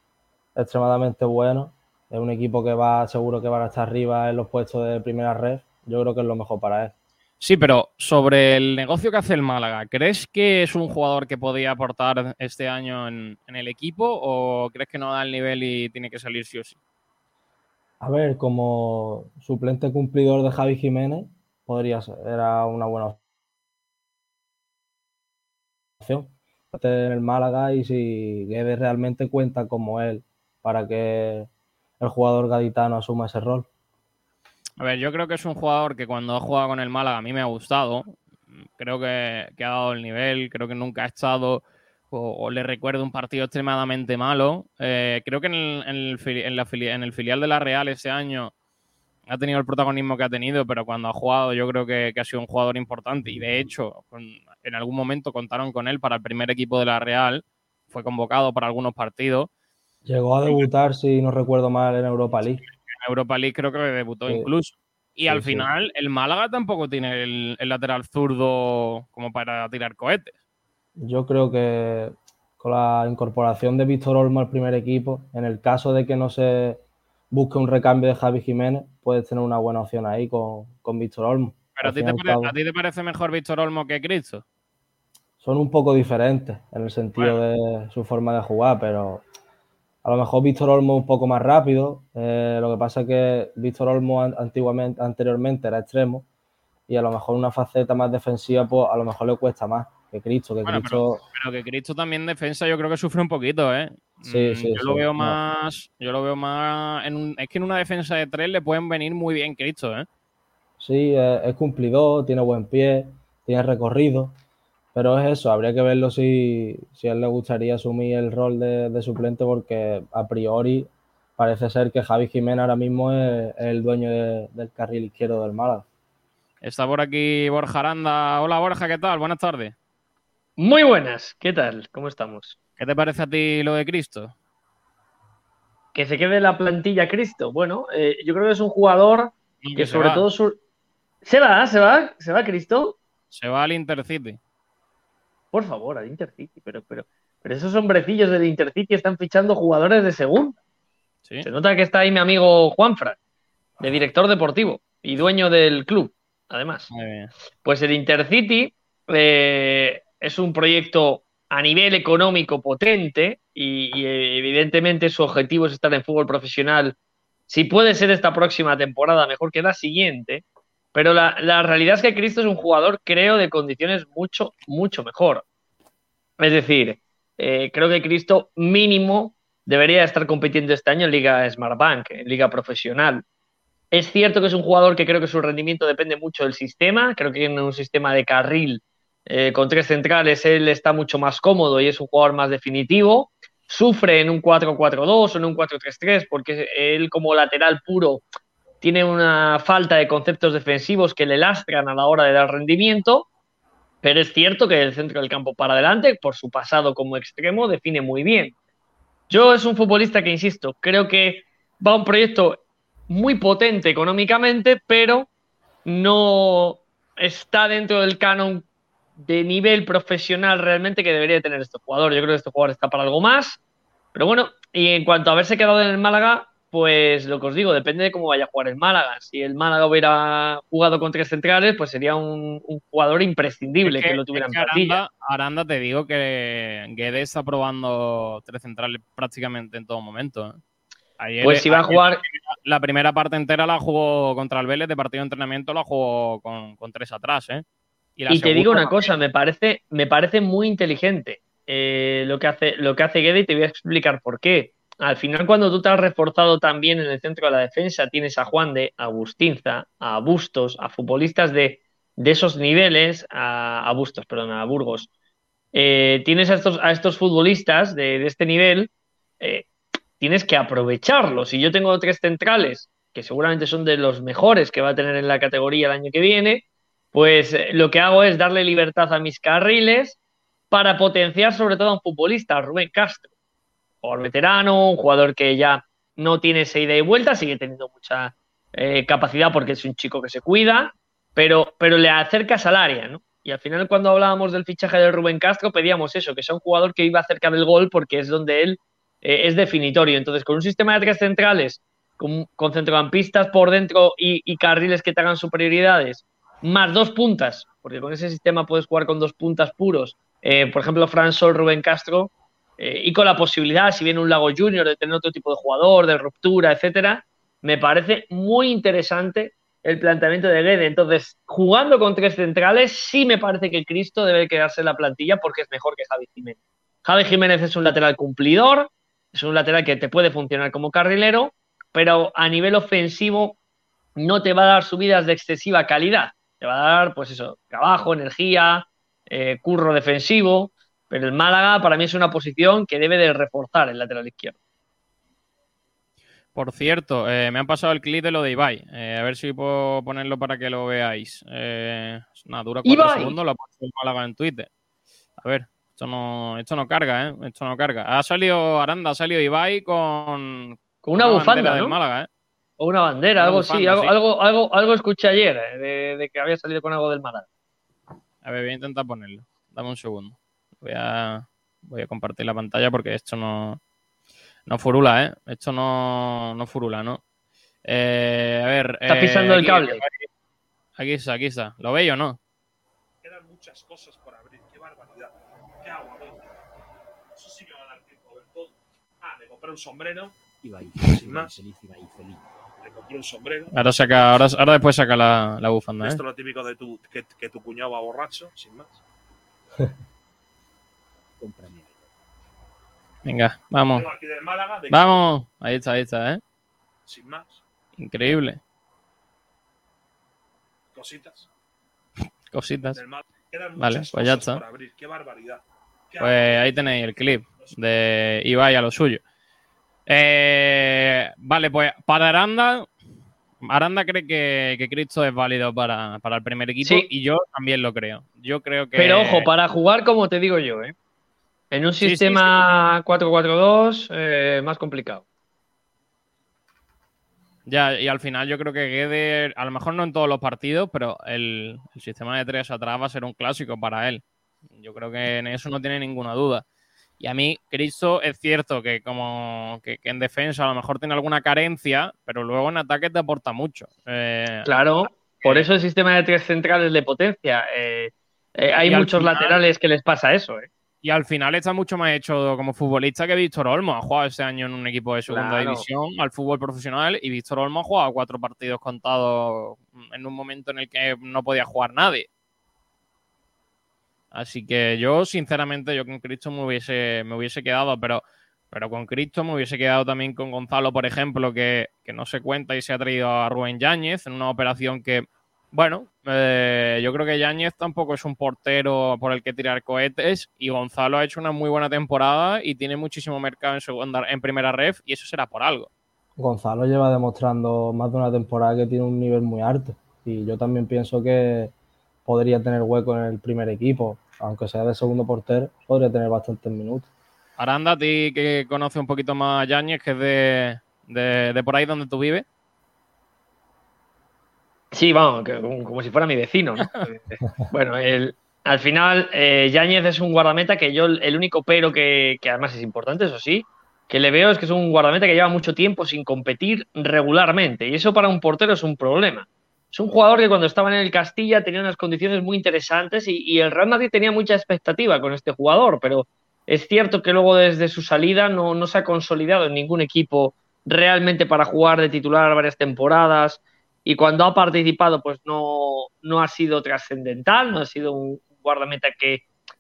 extremadamente bueno. Es un equipo que va seguro que va a estar arriba en los puestos de primera red. Yo creo que es lo mejor para él. Sí, pero sobre el negocio que hace el Málaga, ¿crees que es un jugador que podía aportar este año en, en el equipo o crees que no da el nivel y tiene que salir sí o sí? A ver, como suplente cumplidor de Javi Jiménez, podría ser, era una buena opción. En el Málaga y si Guedes realmente cuenta como él para que el jugador gaditano asuma ese rol. A ver, yo creo que es un jugador que cuando ha jugado con el Málaga a mí me ha gustado. Creo que, que ha dado el nivel, creo que nunca ha estado o, le recuerdo un partido extremadamente malo. Eh, creo que en el, en, el, en la fili- en el filial de la Real ese año ha tenido el protagonismo que ha tenido, pero cuando ha jugado yo creo que, que ha sido un jugador importante y de hecho en algún momento contaron con él para el primer equipo de la Real, fue convocado para algunos partidos. Llegó a debutar, si no recuerdo mal, en Europa League. En Europa League creo que debutó Sí. incluso. Y Sí, al sí. final el Málaga tampoco tiene el, el lateral zurdo como para tirar cohetes. Yo creo que con la incorporación de Víctor Olmo al primer equipo, en el caso de que no se busque un recambio de Javi Jiménez, puedes tener una buena opción ahí con, con Víctor Olmo. Pero a ti, te pare- ¿a ti te parece mejor Víctor Olmo que Cristo? Son un poco diferentes en el sentido de su forma de jugar, pero a lo mejor Víctor Olmo un poco más rápido. eh, lo que pasa es que Víctor Olmo an- antiguamente, anteriormente era extremo y a lo mejor una faceta más defensiva, pues a lo mejor le cuesta más que Cristo, que Bueno, Cristo Pero que Cristo también defensa yo creo que sufre un poquito, ¿eh? Sí, Mm, sí, yo lo veo no. más, yo lo veo más en un- es que en una defensa de tres le pueden venir muy bien Cristo, ¿eh? Sí, es, es cumplidor, tiene buen pie, tiene recorrido, pero es eso, habría que verlo si, si a él le gustaría asumir el rol de, de suplente porque a priori parece ser que Javi Jiménez ahora mismo es, es el dueño de- del carril izquierdo del Málaga. Está por aquí Borja Aranda. Hola Borja, ¿qué tal? Buenas tardes. Muy buenas, ¿qué tal? ¿Cómo estamos? ¿Qué te parece a ti lo de Cristo? Que se quede la plantilla Cristo. Bueno, eh, yo creo que es un jugador que sobre va. todo su... se va, se va, se va Cristo. se va al Intercity. Por favor, al Intercity, pero, pero, pero esos hombrecillos del Intercity están fichando jugadores de segunda. Sí. Se nota que está ahí mi amigo Juanfran, de director deportivo y dueño del club, además. Muy bien. Pues el Intercity eh, es un proyecto a nivel económico potente y, y, eh, evidentemente su objetivo es estar en fútbol profesional. Si puede ser esta próxima temporada, mejor que la siguiente. Pero la, realidad es que Cristo es un jugador, creo, de condiciones mucho, mucho mejor. Es decir, eh, creo que Cristo mínimo debería estar compitiendo este año en Liga Smartbank, en Liga Profesional. Es cierto que es un jugador que creo que su rendimiento depende mucho del sistema. Creo que en un sistema de carril eh, con tres centrales él está mucho más cómodo y es un jugador más definitivo. Sufre en un 4-4-2 o en un 4-3-3 porque él como lateral puro tiene una falta de conceptos defensivos que le lastran a la hora de dar rendimiento. Pero es cierto que el centro del campo para adelante, por su pasado como extremo, define muy bien. Yo es un futbolista que, insisto, creo que va a un proyecto muy potente económicamente, pero no está dentro del canon de nivel profesional realmente que debería tener este jugador. Yo creo que este jugador está para algo más. Pero bueno, y en cuanto a haberse quedado en el Málaga, pues lo que os digo, depende de cómo vaya a jugar el Málaga. Si el Málaga hubiera jugado con tres centrales, pues sería un, un jugador imprescindible Es que, lo tuviera es en que plantilla. Aranda, Aranda, te digo que Guedes está probando tres centrales prácticamente en todo momento. ¿eh? Ayer- Pues si va a jugar, La primera parte entera la jugó contra el Vélez de partido de entrenamiento, la jugó con, con tres atrás, ¿eh? Y te digo una cosa, me parece, me parece muy inteligente eh, lo que hace, lo que hace Guede y te voy a explicar por qué. Al final, cuando tú te has reforzado también en el centro de la defensa, tienes a Juan de, a Bustinza, a Bustos, a futbolistas de, esos niveles, a, Bustos, perdón, a Burgos. Eh, tienes a estos, futbolistas de, este nivel, eh, tienes que aprovecharlos. Y yo tengo tres centrales, que seguramente son de los mejores que va a tener en la categoría el año que viene, pues eh, lo que hago es darle libertad a mis carriles para potenciar sobre todo a un futbolista, a Rubén Castro. Jugador veterano, un jugador que ya no tiene esa ida y vuelta, sigue teniendo mucha eh, capacidad porque es un chico que se cuida, pero, pero le acercas al área, ¿no? Y al final cuando hablábamos del fichaje de Rubén Castro pedíamos eso, que sea un jugador que iba cerca del gol porque es donde él eh, es definitorio. Entonces con un sistema de tres centrales, con, centrocampistas por dentro y, y carriles que te hagan superioridades, más dos puntas, porque con ese sistema puedes jugar con dos puntas puros. Eh, por ejemplo, Fran Sol, Rubén Castro, eh, y con la posibilidad, si viene un Lago Junior, de tener otro tipo de jugador, de ruptura, etcétera, me parece muy interesante el planteamiento de Guede. Entonces, jugando con tres centrales, sí me parece que Cristo debe quedarse en la plantilla porque es mejor que Javi Jiménez. Javi Jiménez es un lateral cumplidor, es un lateral que te puede funcionar como carrilero, pero a nivel ofensivo no te va a dar subidas de excesiva calidad. Te va a dar, pues eso, trabajo, energía, eh, curro defensivo. Pero el Málaga para mí es una posición que debe de reforzar el lateral izquierdo. Por cierto, eh, me han pasado el clip de lo de Ibai. Eh, a ver si puedo ponerlo para que lo veáis. Eh, una dura cuatro Ibai. segundos, lo ha puesto el Málaga en Twitter. A ver, esto no, esto no carga, ¿eh? Esto no carga. Ha salido Aranda, ha salido Ibai con, Con una, bandera bufanda, del ¿no? Málaga, ¿eh? O una bandera, Una algo bufanda, Algo, sí. algo, algo, algo escuché ayer eh, de, de que había salido con algo del Málaga. A ver, voy a intentar ponerlo. Dame un segundo. Voy a, voy a compartir la pantalla porque esto no. No furula, ¿eh? Esto no, no furula, ¿no? Eh, a ver. Está eh, pisando el aquí- cable. Aquí está, aquí está. ¿Lo veis o no? Quedan muchas cosas por abrir. ¡Qué barbaridad! ¿Qué hago? Eso sí me va a dar tiempo a ver todo. Ah, me compré un sombrero. Iba ahí, Sin más. feliz, iba ahí feliz. Me compré un sombrero. Ahora saca, ahora, ahora después saca la, la bufanda, ¿eh? Esto es lo típico de tu, que, que tu cuñado va borracho, sin más. Cómprame algo. Venga, vamos. Málaga, de Vamos. Ahí está, ahí está, ¿eh? sin más. Increíble. Cositas. Cositas. Del Málaga. Quedan Vale, pues ya está. ¡Qué barbaridad! ¿Qué Pues ahí tenéis el clip de Ibai a lo suyo. Eh, vale, pues para Aranda, Aranda cree que, que Cristo es válido para, para el primer equipo Sí. y yo también lo creo. Yo creo que. Pero ojo, para jugar, como te digo yo, ¿eh? En un Sí, sí, sistema 4-4-2, eh, más complicado. Ya, y al final yo creo que Guede, a lo mejor no en todos los partidos, pero el, el sistema de tres atrás va a ser un clásico para él. Yo creo que en eso no tiene ninguna duda. Y a mí, Cristo, es cierto que como que, que en defensa a lo mejor tiene alguna carencia, pero luego en ataque te aporta mucho. Eh, Claro, por eso el sistema de tres centrales de potencia. eh, eh, hay muchos final- laterales que les pasa eso, ¿eh? Y al final está mucho más hecho como futbolista que Víctor Olmo. Ha jugado este año en un equipo de segunda Claro. división al fútbol profesional y Víctor Olmo ha jugado cuatro partidos contados en un momento en el que no podía jugar nadie. Así que yo, sinceramente, yo con Cristo me hubiese, me hubiese quedado, pero, pero con Cristo me hubiese quedado también con Gonzalo, por ejemplo, que, que no se cuenta y se ha traído a Rubén Yáñez en una operación que, bueno, eh, yo creo que Yáñez tampoco es un portero por el que tirar cohetes y Gonzalo ha hecho una muy buena temporada y tiene muchísimo mercado en, segunda, en primera ref y eso será por algo. Gonzalo lleva demostrando más de una temporada que tiene un nivel muy alto. Y yo también pienso que podría tener hueco en el primer equipo. Aunque sea de segundo portero, podría tener bastantes minutos. Aranda, a ti que conoce un poquito más a Yáñez, que es de, de, de por ahí donde tú vives. Sí, vamos, que como, si fuera mi vecino, ¿no? bueno, el, al final, eh, Yáñez es un guardameta que yo, el único pero que, que además es importante, eso sí, que le veo es que es un guardameta que lleva mucho tiempo sin competir regularmente. Y eso para un portero es un problema. Es un jugador que cuando estaba en el Castilla tenía unas condiciones muy interesantes y, y el Real Madrid tenía mucha expectativa con este jugador, pero es cierto que luego desde su salida no, no se ha consolidado en ningún equipo realmente para jugar de titular varias temporadas y cuando ha participado pues no, no ha sido trascendental, no ha sido un guardameta que,